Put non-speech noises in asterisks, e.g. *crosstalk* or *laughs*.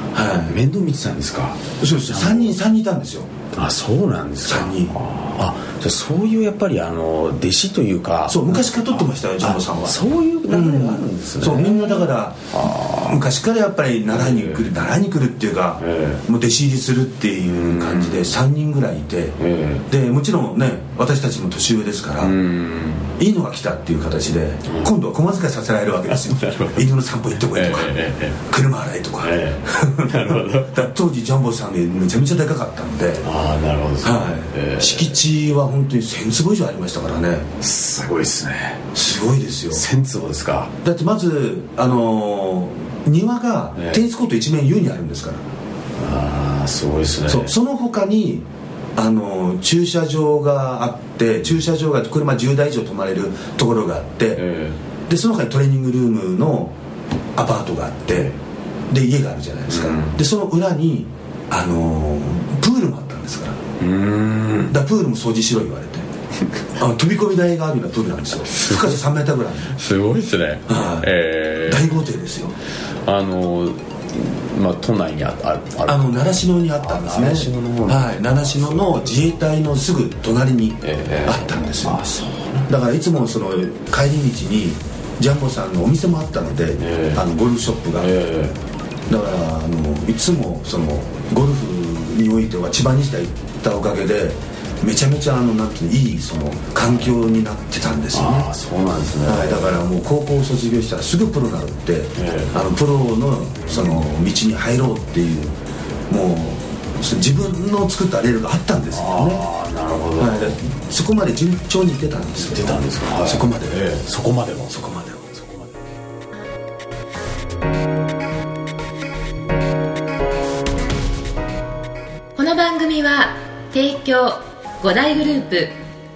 は面倒見てたんですかいそうです3人3人いたんですよあそうなんですか三人あじゃあそういうやっぱりあの弟子というかそう昔から取ってましたよジャンボさんはあそういう流れがあるんですね、そうみんなだから昔からやっぱり習いに来る習いに来るっていうか、えもう弟子入りするっていう感じで3人ぐらいいて、えでもちろんね私たちも年上ですから、うんいいのが来たっていう形で、今度は小遣いさせられるわ *laughs* けですよ犬の散歩行ってこいとか、ええ車洗いとか、ええなる *laughs* ほどだから当時ジャンボさんでめちゃめちゃでかかったので、ああなるほどですねはいええ敷地は本当に1000坪以上ありましたからねすごいですねすごいですよ1000坪ですかだってまずあのー庭がええテニスコート一面優にあるんですから、ああすごいですねそうその他にあの駐車場があって駐車場が車10台以上止まれるところがあって、えでその中にトレーニングルームのアパートがあってで家があるじゃないですか、うんでその裏にあのープールもあったんですからえうーんだからプールも掃除しろ言われ *laughs* てあの飛び込み台があるようなプールなんですよ深さ3メーターぐらいすごいですねはいええ大豪邸ですよあのまあ都内にあああるあの習志野にあったんですねあ習志野の方にはい習志野の自衛隊のすぐ隣にええあったんですよ、あそうだからいつもその帰り道にジャンボさんのお店もあったので、ええあのゴルフショップが、えだからあのいつもそのゴルフにおいては千葉西大行ったおかげでめちゃめちゃあのなんていうのいいその環境になってたんですよねああそうなんですねはい、だからもう高校を卒業したらすぐプロになるって、えあのプロのその道に入ろうっていうもうそ自分の作ったレールがあったんですよね、ああなるほど、はい、だからそこまで順調にいってたんですけど出たんですか、はいそこまで、ええそこまでもそこまでそこまでこの番組は提供五大グループ